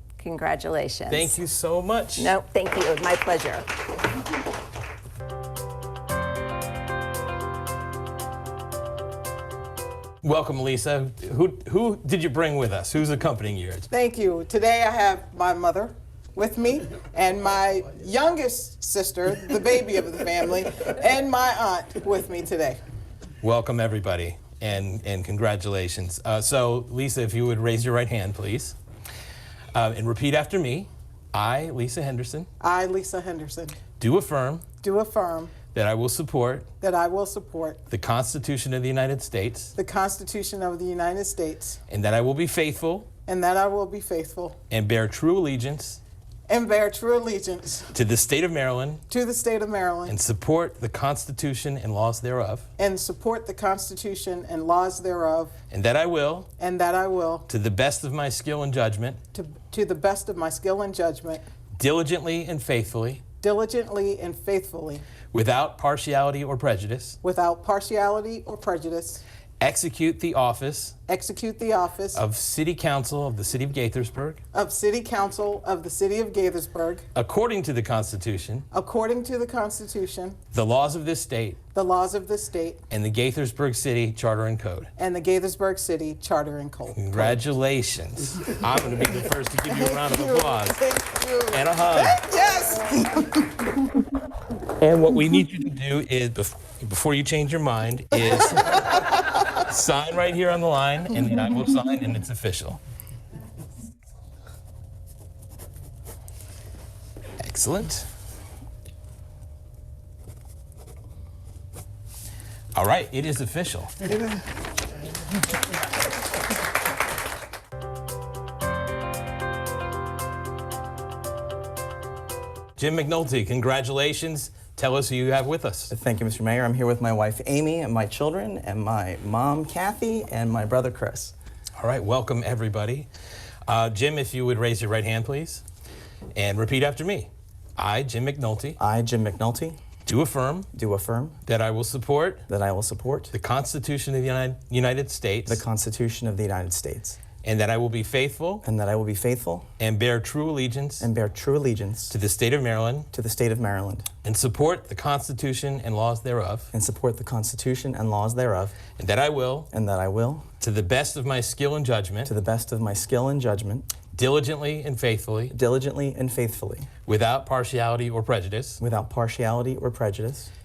Congratulations. Thank you so much. No, thank you. My pleasure. Welcome, Lisa. Who who did you bring with us? Who's accompanying you? Thank you. Today I have my mother with me and my youngest sister, the baby of the family, and my aunt with me today. Welcome, everybody, and and congratulations. Uh, so, Lisa, if you would raise your right hand, please, uh, and repeat after me. I, Lisa Henderson, I, Lisa Henderson, do affirm do affirm that I will support that I will support the Constitution of the United States the Constitution of the United States and that I will be faithful and that I will be faithful and bear true allegiance and bear true allegiance to the state of Maryland to the state of Maryland and support the Constitution and laws thereof, and support the Constitution and laws thereof, and that I will, and that I will, to the best of my skill and judgment, to, to the best of my skill and judgment, diligently and faithfully, diligently and faithfully, without partiality or prejudice, without partiality or prejudice, execute the office Execute the office of City Council of the City of Gaithersburg of City Council of the City of Gaithersburg according to the Constitution, according to the Constitution, the laws of this state, the laws of the state, and the Gaithersburg City Charter and Code. and the Gaithersburg City Charter and Code. Congratulations. I'm going to be the first to give you a round of applause Thank you. and a hug. Yes. And what we need you to do is, bef- before you change your mind, is sign right here on the line, and then I will sign, and it's official. Excellent. All right, it is official. Jim McNulty, congratulations. Tell us who you have with us. Thank you, Mr. Mayor. I'm here with my wife Amy and my children and my mom Kathy and my brother Chris. All right, welcome everybody. Uh, Jim, if you would raise your right hand, please, and repeat after me. I, Jim McNulty, I, Jim McNulty, do affirm do affirm that I will support that I will support the Constitution of the Uni- United States the Constitution of the United States and that I will be faithful and that I will be faithful and bear true allegiance and bear true allegiance to the state of Maryland to the state of Maryland and support the Constitution and laws thereof, and support the Constitution and laws thereof, and that I will, and that I will, to the best of my skill and judgment, to the best of my skill and judgment, diligently and faithfully, diligently and faithfully, without partiality or prejudice, without partiality or prejudice,